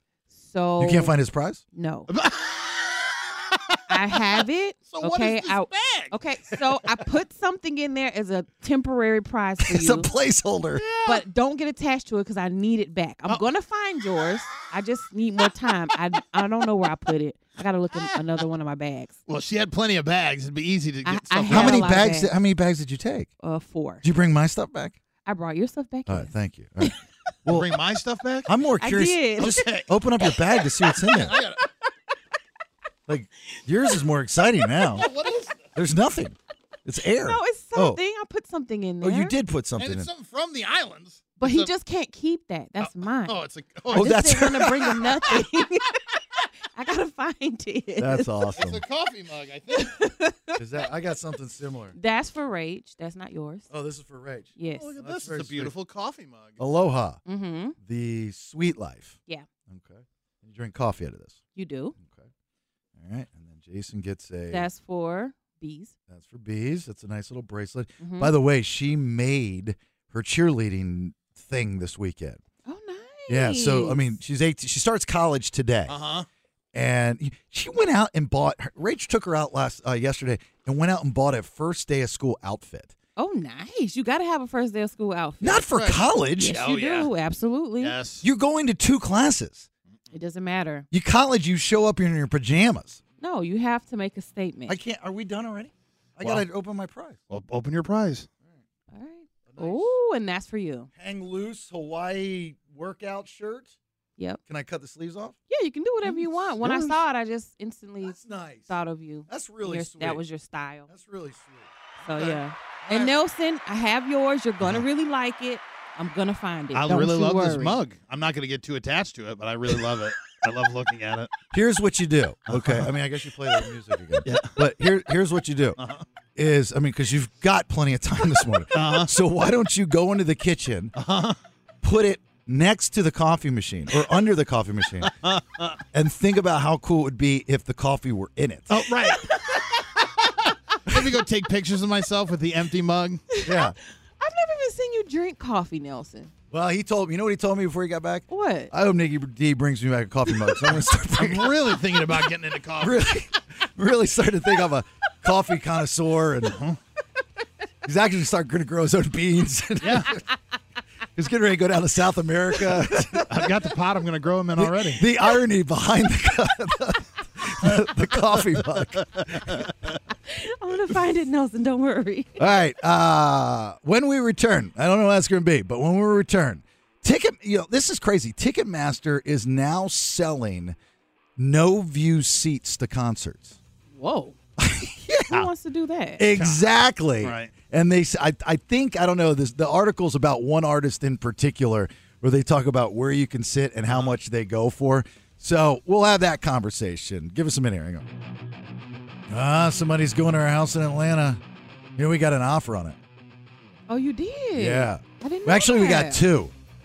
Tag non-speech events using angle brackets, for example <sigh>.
So You Oh, can't find his prize. <laughs> No. I have it. So okay, what is this I, bag? Okay, so I put something in there as a temporary prize for It's a you, placeholder. but don't get attached to it because I need it back. Oh. I'm gonna find yours. I just need more time. I I don't know where I put it. I gotta look in another one of my bags. Well, she had plenty of bags. It'd be easy to get I- I stuff. had How many a lot of bags? bags. Did, how many bags did you take? Uh, four. Did you bring my stuff back? I brought your stuff back. All right, in. thank you. <laughs> All right. Well, bring my stuff <laughs> back. I'm more I curious. did. Just open up your bag to see what's in <laughs> there. Like yours is more exciting now. <laughs> What is? There's nothing. It's air. No, it's Oh. something. I put something in Oh, there. you did put And something in. it's something from the islands. But he It's a- just can't keep that. That's mine. Oh, it's like oh, Oh, it's, that's- this <laughs> ain't gonna bring him nothing. <laughs> I gotta find it. That's it's awesome. a coffee mug, I <laughs> think. Is that I got something similar. That's for Rach. That's not yours. Oh, this is for Rach. Yes. Oh, look at That's this. very It's a sweet. beautiful coffee mug. Aloha, Mm-hmm. the sweet life. Yeah. Okay. You drink coffee out of this. You do. Okay. All right. And then Jason gets a That's for bees. that's for bees. That's a nice little bracelet. Mhm. By the way, she made her cheerleading thing this weekend. Oh, nice. Yeah. So I mean, she's 18. She starts college today, Uh huh. and she went out and bought. Rach took her out last uh, yesterday and went out and bought a first day of school outfit. oh, nice. You gotta have a first day of school outfit. Not for college. Yes, Oh, you do. Absolutely. Yes. You're going to two classes. It doesn't matter. You college, you show up you're in your pajamas. No, you have to make a statement. I can't. Are we done already? I Wow. gotta open my prize. Well, open your prize. All right. Oh, and that's for you. Hang loose Hawaii workout shirt. Yep. Can I cut the sleeves off? Yeah, you can do whatever you want. When I Yours. saw it, I just instantly That's nice. thought of you. That's really Your- sweet. That was your style. That's really sweet. So Okay. yeah. All And right. Nelson, I have yours. You're Uh-huh. gonna really like it. I'm gonna find it. I Don't really you love this worry. mug. I'm not going to get too attached to it, but I really love it. I love looking at it. Here's what you do. Okay. I mean, I guess you play the music again. Uh-huh. yeah. Uh-huh. But here, here's what you do. Is I mean, because you've got plenty of time this <laughs> morning. Uh-huh. So why don't you go into the kitchen, put it next to the coffee machine or under the coffee <laughs> machine, and think about how cool it would be if the coffee were in it. Oh, <laughs> right. <laughs> Let me go take pictures of myself with the empty mug. Yeah. I've never even seen you drink coffee, Nelson. Well, he told me. You know what he told me before he got back? What? I hope Nikki D brings me back a coffee mug. So <laughs> I'm gonna start I'm really thinking about getting into coffee. really, really starting to think I'm a coffee connoisseur, and he's actually starting to grow his own beans. <laughs> Yeah. he's getting ready to go down to South America. I've got the pot. I'm going to grow <laughs> them in already. the irony behind the, <laughs> the, the coffee mug. I'm gonna find it, Nelson. Don't worry. <laughs> All right. Uh, when we return, I don't know what that's going to be, but when we return, ticket. You know, this is crazy. Ticketmaster is now selling no view seats to concerts. Whoa. <laughs> Who wants to do that? Exactly. Right. And they, s- I, I think, I don't know, this, the article's about one artist in particular where they talk about where you can sit and how much they go for. So we'll have that conversation. Give us a minute. Hang on. Ah, somebody's going to our house in Atlanta. You know, we got an offer on it. oh, you did. Yeah. I didn't. Know Actually, we got that. two.